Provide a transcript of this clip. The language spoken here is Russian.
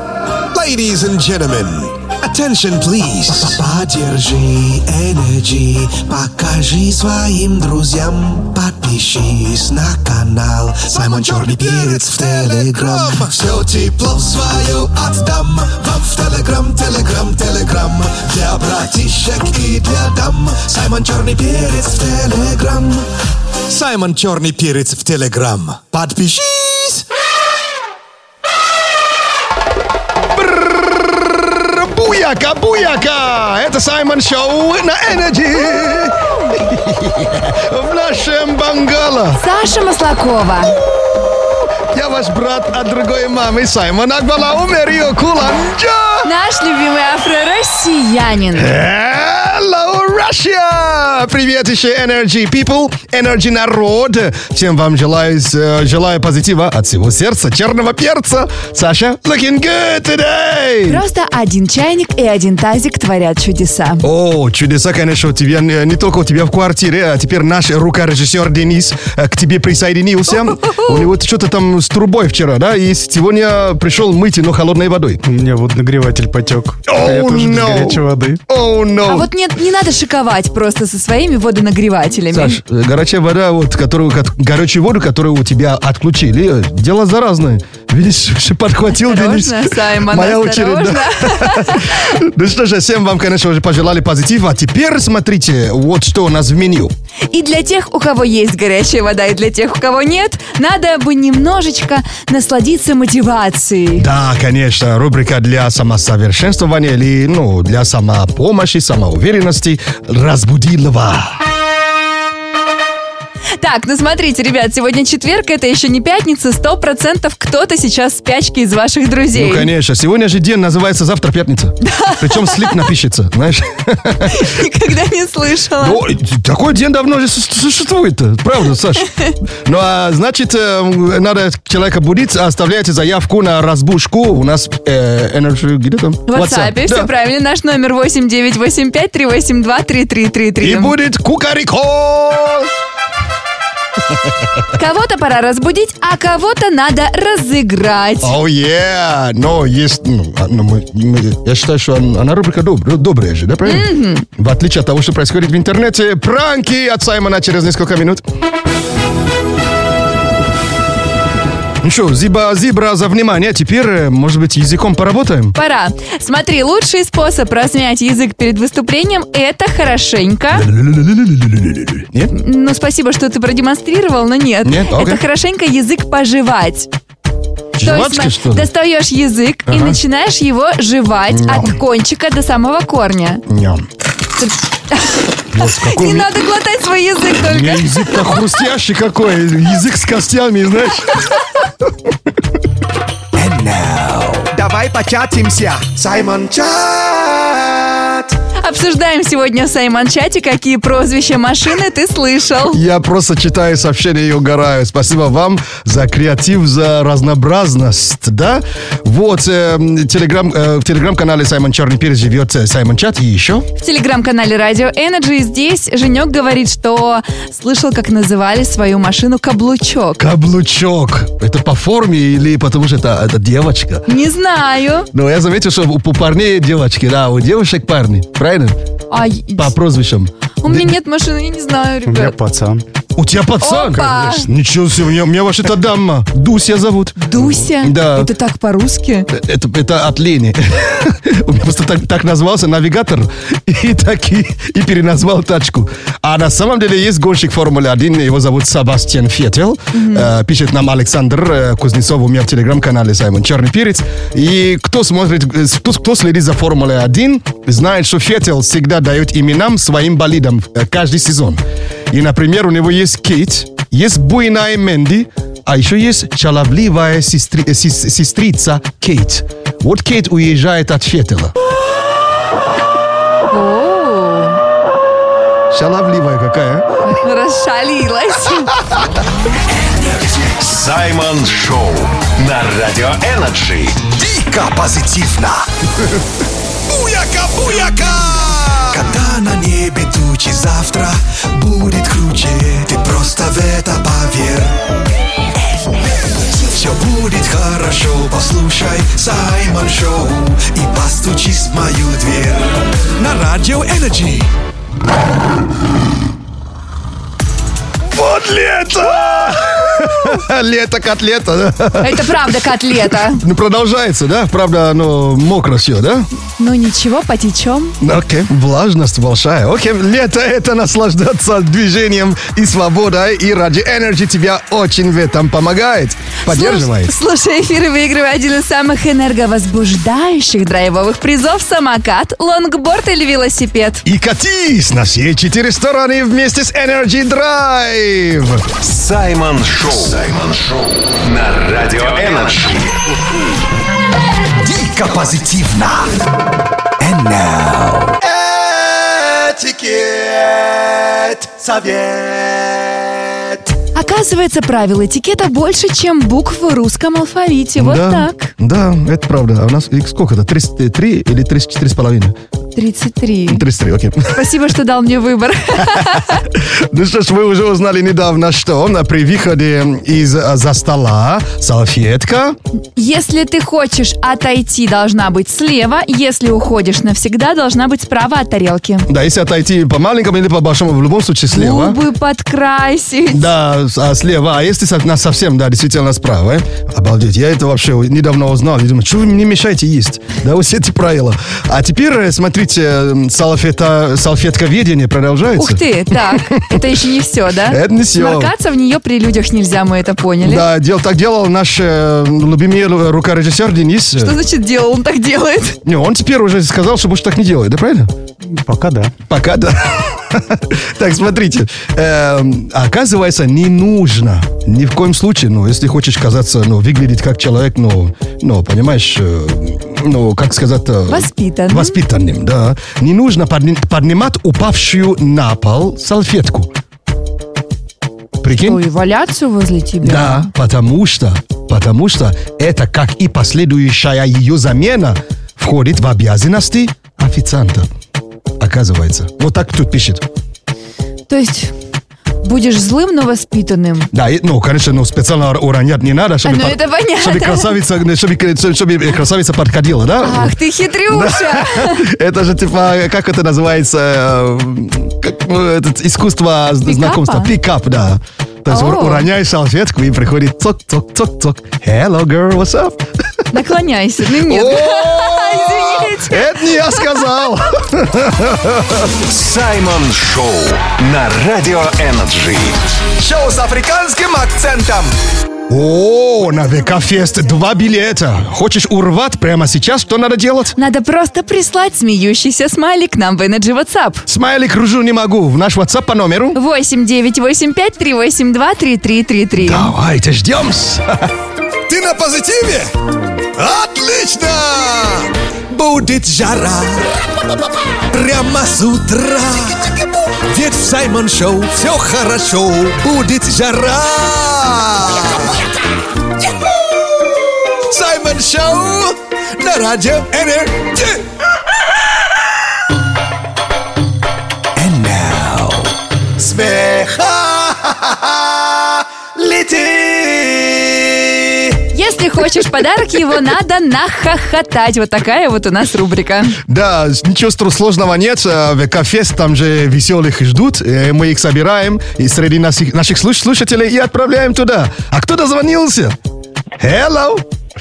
Ladies and gentlemen, attention please! Поддержи Energy, покажи своим друзьям, подпишись на канал Саймон Черный Перец в Телеграм. Все тепло свое отдам вам в Телеграм, Телеграм, Телеграм. Для братишек и для дам Саймон Черный Перец в Телеграм. Саймон Черный Перец в Телеграм. Подпишись! Буяка, буяка! Это Саймон Шоу на Energy! В нашем Бангала. Саша Маслакова. Я ваш брат от другой мамы Саймон Акбала умер ее куланджа. Наш любимый афро-россиянин. Hello, Russia! Привет еще Energy People, Energy народ. Всем вам желаю, э, желаю позитива от всего сердца, черного перца. Саша, looking good today! Просто один чайник и один тазик творят чудеса. О, чудеса, конечно, у тебя не не только у тебя в квартире, а теперь наш рукорежиссер Денис э, к тебе присоединился. У него что-то там с трубой вчера, да? И сегодня пришел мыть, но холодной водой. У меня вот нагреватель потек. А я Oh, тоже без no. горячей воды. О, oh, no. А вот нет, не надо шиковать просто со своими водонагревателями. Саш, э, горячая вода, вот, которую, кот- горячую воду, которую у тебя отключили, э, дело заразное. Видишь, подхватил Денис. Осторожно, Саймон, Моя осторожно. очередь, да. Ну что же, всем вам, конечно же, пожелали позитива. А теперь смотрите, вот что у нас в меню. И для тех, у кого есть горячая вода, и для тех, у кого нет, надо бы немножечко насладиться мотивацией. Да, конечно, рубрика для самосовершенствования или, ну, для самопомощи, самоуверенности разбудилова. Так, ну смотрите, ребят, сегодня четверг, это еще не пятница, сто процентов кто-то сейчас в спячке из ваших друзей. Ну, конечно, сегодня же день называется «Завтра пятница». Причем слип напишется, знаешь. Никогда не слышала. Ну, такой день давно же су- существует, правда, Саш? Ну, а значит, э, надо человека будить, а оставляйте заявку на разбушку. У нас э, energy, где там? В WhatsApp, все Да. правильно. Наш номер 8985-382-3333. И будет кукарико! Кого-то пора разбудить, а кого-то надо разыграть. Оу, Oh, yeah! Но есть... ну, а, ну, мы- мы- я считаю, что он- она рубрика доб- добрая же, да, правильно? В отличие от того, что происходит в интернете, пранки от Саймона через несколько минут. Ну что, зиба, зибра за внимание. Теперь, э, может быть, языком поработаем? Пора. Смотри, лучший способ размять язык перед выступлением – это хорошенько. Нет? Ну, спасибо, что ты продемонстрировал, но нет. Нет? Окей. Это хорошенько язык пожевать. То есть, Жвачки, см- что ли? достаешь язык и Ага. начинаешь его жевать Ням. от кончика до самого корня. Ням. Тут- Вот какой Не у меня- надо глотать свой язык у только. меня язык-то хрустящий какой. Язык с костями, знаешь. Давай початимся, Саймон Чат. Обсуждаем сегодня в Саймон-чате, какие прозвища машины ты слышал. Я просто читаю сообщения и угораю. Спасибо вам за креатив, за разнообразность, да? Вот, э, м, телеграм, э, в телеграм-канале Саймон Черный Перец живет э, Саймон Чат и еще. В телеграм-канале Радио Energy здесь Женек говорит, что слышал, как называли свою машину каблучок. Каблучок. Это по форме или потому что это, это девочка? Не знаю. Но я заметил, что у, у парней девочки, да, у девушек парни, правильно? А, и- По прозвищам. у меня нет машины, я не знаю, У меня ребят. пацан. У тебя пацан? Опа! Конечно. Ничего себе, у меня, у меня вообще-то дама. Дуся зовут. Дуся? Да. Это так по-русски? Э, Это, это от лени. У меня просто так, так назвался навигатор и, так и, и переназвал тачку. А на самом деле есть гонщик Формулы-1, его зовут Себастьян Фетел. Э, пишет нам Александр э, Кузнецов у меня в телеграм-канале Саймон Черный Перец. И кто смотрит, э, кто, кто следит за Формулой-1, знает, что Фетел всегда дает именам своим болидам э, каждый сезон. И, например, у него есть Кейт, есть Буйная Менди, а еще есть шаловливая сестри- э, сес- сестрица Кейт. Вот Кейт уезжает от Фетела. О, Шаловливая какая. а? расшалилась. Саймон Шоу на Радио Энерджи. Дико позитивно. Буяка, буяка. завтра будет круче Ты просто в это поверь Все будет хорошо, послушай Саймон Шоу И постучись в мою дверь На Радио Энерджи Вот лето! а? Лето, котлета. да? Это правда котлета. Ну, продолжается, да? Правда, оно мокро все, да? Ну ничего, потечем. Окей, влажность большая. Окей, лето это наслаждаться движением и свободой, и ради энергии тебя очень в этом помогает. Поддерживает. Слуш- Слушай эфир и выигрывай один из самых энерговозбуждающих драйвовых призов самокат, лонгборд или велосипед. И катись на все четыре стороны вместе с Energy Drive. Саймон Шоу. Саймон Шоу. На Радио Энерджи. Дико позитивно And now Этикет Совет Оказывается, правил этикета больше, чем букв в русском алфавите. Вот да, так. Да, это правда. А у нас их сколько-то? 33 или 34 с половиной? 33. 33, окей. Спасибо, что дал мне выбор. А. Ну что ж, вы уже узнали недавно, что на при выходе из-за стола салфетка. Если ты хочешь отойти, должна быть слева. Если уходишь навсегда, должна быть справа от тарелки. Да, если отойти по маленькому или по большому, в любом случае слева. Губы подкрасить. Да, с- а слева. А если со- на совсем, да, действительно справа. э? Обалдеть, я это вообще недавно узнал. Я думаю, что вы мне мешаете есть? Да, вот все эти правила. А теперь, э, смотрите, э, салфета, салфетка ведения продолжается. Ух ты, так, это еще не все, да? Это не всё. Сморкаться в нее при людях нельзя, мы это поняли. Да, дел, так делал наш э, любимый ру- рукорежиссер Денис. Что значит делал, он так делает? Не, он теперь уже сказал, что больше так не делает, да правильно? Пока да. Пока да. Так, смотрите, эм, оказывается, не нужно ни в коем случае, ну, если хочешь казаться, ну, выглядеть как человек, ну, ну, понимаешь, э, ну, как сказать... э, Воспитанным. Воспитанным, да. Не нужно подни- поднимать упавшую на пол салфетку. Прикинь? Ой, валяться возле тебя. Да, потому что, потому что это как и последующая ее замена входит в обязанности официанта. Оказывается. Вот так тут пишет. То есть будешь злым, но воспитанным. Да, и, ну, конечно, ну, специально ур- уронять не надо, чтобы, ну, пар- это понятно. чтобы красавица, э, чтобы, кра- чтобы- чтобы красавица подкатила, да? Ах ты хитрюша! Это же, типа, как это называется, э, как, ну, этот, искусство з- знакомства. Пикап, да. То есть ур- О. уроняешь салфетку и приходит цок-цок-цок-цок. Hello, girl, what's up? Наклоняйся, ну нет. О, Извините. Это не я сказал. Саймон Шоу. На Радио Энерджи. Шоу с африканским акцентом О, на ВК-фест два билета. Хочешь урвать прямо сейчас? Что надо делать? Надо просто прислать смеющийся смайлик нам в Energy WhatsApp. Смайлик кружу не могу. В наш WhatsApp по номеру. 8985-382-3333. Давайте ждем. Ты на позитиве? Отлично! Будет жара Прямо с утра Ведь в Саймон Шоу все хорошо Будет жара Саймон Шоу на радио Энерджи And now Смеха летит Если хочешь подарок, его надо нахохотать. Вот такая вот у нас рубрика. Да, с- ничего стро- сложного нет. Э, ВК-фест, там же веселых ждут. Э, Мы их собираем и среди нас- наших слуш- слушателей и отправляем туда. А кто дозвонился? Hello.